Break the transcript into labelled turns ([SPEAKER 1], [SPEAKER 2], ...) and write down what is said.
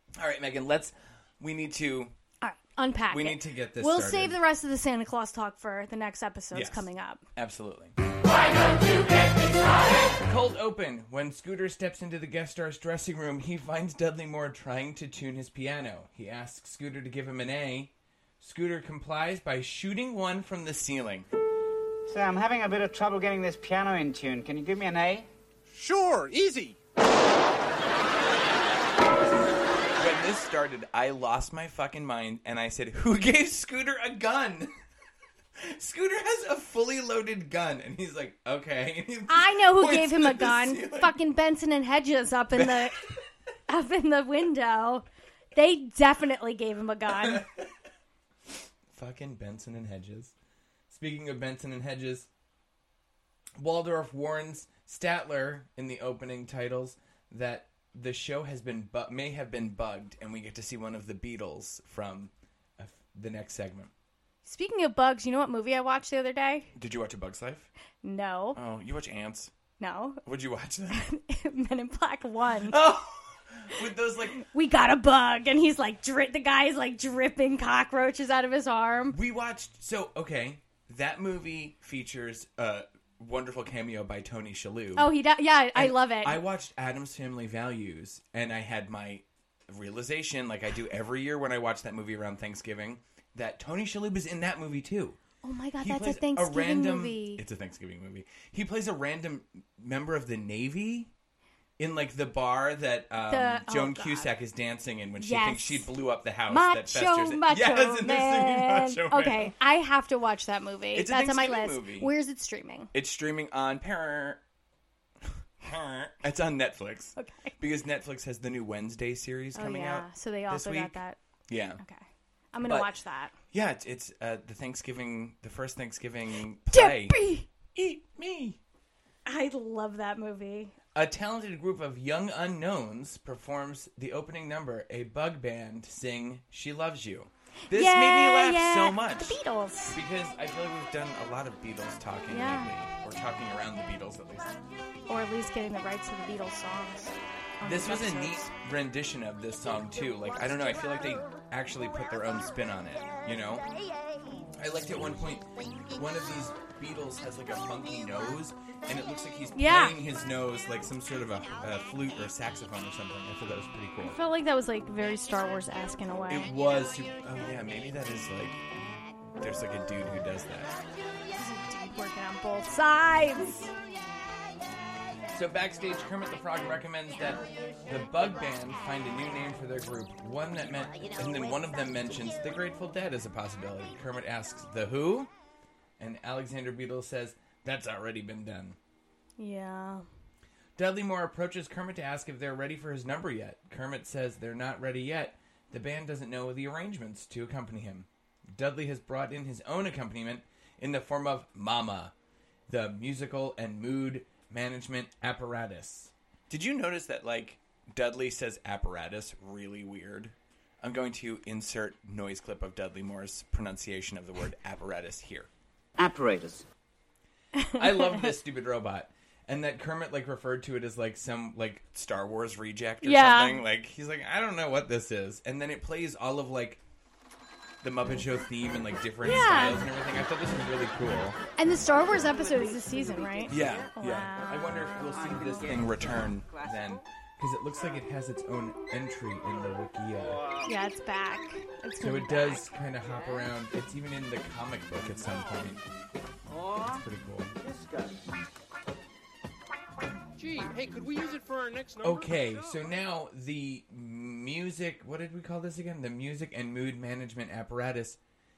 [SPEAKER 1] All right, Megan, let's. We need to.
[SPEAKER 2] all right unpack
[SPEAKER 1] We
[SPEAKER 2] it.
[SPEAKER 1] need to get this
[SPEAKER 2] we'll
[SPEAKER 1] started.
[SPEAKER 2] save the rest of the santa claus talk for the next episodes
[SPEAKER 1] Yes.
[SPEAKER 2] coming up
[SPEAKER 1] Absolutely. Cold open. When Scooter steps into the guest star's dressing room, he finds Dudley Moore trying to tune his piano. He asks Scooter to give him an A. Scooter complies by shooting one from the ceiling.
[SPEAKER 3] Sir, I'm having a bit of trouble getting this piano in tune. Can you give me an A?
[SPEAKER 4] Sure, easy.
[SPEAKER 1] When this started, I lost my fucking mind and I said, Who gave Scooter a gun? Scooter has a fully loaded gun. And he's like, Okay.
[SPEAKER 2] I know who
[SPEAKER 1] Points
[SPEAKER 2] gave him a
[SPEAKER 1] to the
[SPEAKER 2] gun.
[SPEAKER 1] ceiling.
[SPEAKER 2] Fucking Benson and Hedges up in the up in the window. They definitely gave him a gun.
[SPEAKER 1] Fucking Benson and Hedges. Speaking of Benson and Hedges, Waldorf warns Statler in the opening titles that the show has been bu- may have been bugged, and we get to see one of the Beatles from uh, the next segment.
[SPEAKER 2] Speaking of bugs, you know what movie I watched the other day?
[SPEAKER 1] Did you watch A Bug's Life?
[SPEAKER 2] No,
[SPEAKER 1] Oh, you watch Ants.
[SPEAKER 2] no,
[SPEAKER 1] Would you watch that?
[SPEAKER 2] Men in Black One.
[SPEAKER 1] oh, with those like
[SPEAKER 2] We got a bug, and he's like drip. The guy is like dripping cockroaches out of his arm.
[SPEAKER 1] we watched. So okay, that movie features a wonderful cameo by Tony Shalhoub.
[SPEAKER 2] Oh, he di- yeah, I love it.
[SPEAKER 1] I watched Adam's Family Values and I had my realization, like I do every year when I watch that movie around Thanksgiving, that Tony Shalhoub is in that movie too.
[SPEAKER 2] oh my god,
[SPEAKER 1] He
[SPEAKER 2] that's a
[SPEAKER 1] plays
[SPEAKER 2] Thanksgiving
[SPEAKER 1] random,
[SPEAKER 2] movie.
[SPEAKER 1] It's a Thanksgiving movie. He plays a random member of the Navy in like the bar that um,
[SPEAKER 2] The- oh,
[SPEAKER 1] Joan
[SPEAKER 2] God.
[SPEAKER 1] Cusack is dancing in when she
[SPEAKER 2] Yes.
[SPEAKER 1] thinks she blew up the house that
[SPEAKER 2] Macho,
[SPEAKER 1] festers.
[SPEAKER 2] macho
[SPEAKER 1] yes, and they're singing
[SPEAKER 2] man.
[SPEAKER 1] Macho Man.
[SPEAKER 2] Okay, I have to watch that movie.
[SPEAKER 1] It's a
[SPEAKER 2] That's on my list.
[SPEAKER 1] Thanksgiving movie.
[SPEAKER 2] Where's it streaming?
[SPEAKER 1] It's streaming on It's on Netflix.
[SPEAKER 2] Okay.
[SPEAKER 1] Because Netflix has the new Wednesday series
[SPEAKER 2] Oh
[SPEAKER 1] coming
[SPEAKER 2] yeah,
[SPEAKER 1] out.
[SPEAKER 2] so they also
[SPEAKER 1] week.
[SPEAKER 2] got that.
[SPEAKER 1] Yeah.
[SPEAKER 2] Okay, I'm gonna
[SPEAKER 1] But-
[SPEAKER 2] watch that.
[SPEAKER 1] Yeah, it's, it's uh, the Thanksgiving, the first Thanksgiving play.
[SPEAKER 2] Dippy!
[SPEAKER 1] Eat me.
[SPEAKER 2] I love that movie.
[SPEAKER 1] A talented group of young unknowns performs the opening number, a bug band sing She Loves You. This
[SPEAKER 2] yeah,
[SPEAKER 1] made me laugh
[SPEAKER 2] yeah.
[SPEAKER 1] so much.
[SPEAKER 2] The Beatles.
[SPEAKER 1] Because I feel like we've done a lot of Beatles talking
[SPEAKER 2] Yeah.
[SPEAKER 1] lately, or talking around the Beatles at least.
[SPEAKER 2] Or at least getting the rights to the Beatles songs. on
[SPEAKER 1] This
[SPEAKER 2] these
[SPEAKER 1] was a neat
[SPEAKER 2] episodes.
[SPEAKER 1] rendition of this song too. Like I don't know, I feel like they actually put their own spin on it. You know, I liked at one point one of these Beatles has like a funky nose, and it looks like he's
[SPEAKER 2] Yeah.
[SPEAKER 1] playing his nose like some sort of a, a flute or saxophone or something. I thought that was pretty cool.
[SPEAKER 2] I felt like that was like very Star Wars esque in a way.
[SPEAKER 1] It was. Super, oh yeah, maybe that is like there's like a dude who does that.
[SPEAKER 2] Working on both sides.
[SPEAKER 1] So backstage, Kermit the Frog recommends that the Bug Band find a new name for their group. One that meant, and then one of them mentions the Grateful Dead as a possibility. Kermit asks the Who, and Alexander Beetle says that's already been done.
[SPEAKER 2] Yeah.
[SPEAKER 1] Dudley Moore approaches Kermit to ask if they're ready for his number yet. Kermit says they're not ready yet. The band doesn't know the arrangements to accompany him. Dudley has brought in his own accompaniment in the form of Mama, the musical and mood management apparatus. Did you notice that, like, Dudley says apparatus really weird? I'm going to insert noise clip of Dudley Moore's pronunciation of the word apparatus here.
[SPEAKER 3] Apparatus.
[SPEAKER 1] I love this stupid robot. And that Kermit like referred to it as like some like Star Wars reject or
[SPEAKER 2] Yeah.
[SPEAKER 1] something. Like he's like, I don't know what this is. And then it plays all of like the Muppet Show theme and like different
[SPEAKER 2] Yeah.
[SPEAKER 1] styles and everything. I thought this was really cool.
[SPEAKER 2] And the Star Wars episode is this season, right?
[SPEAKER 1] Yeah, yeah.
[SPEAKER 2] Wow.
[SPEAKER 1] I wonder if we'll see this thing return then, because it looks like it has its own entry in the Wikia.
[SPEAKER 2] Yeah, it's back. It's
[SPEAKER 1] So
[SPEAKER 2] gonna
[SPEAKER 1] it
[SPEAKER 2] be back.
[SPEAKER 1] does kind of hop around. It's even in the comic book at some point. It's pretty cool.
[SPEAKER 4] Gee, hey, could we use it for our next number?
[SPEAKER 1] Okay, so now the music, what did we call this again? The music and mood management apparatus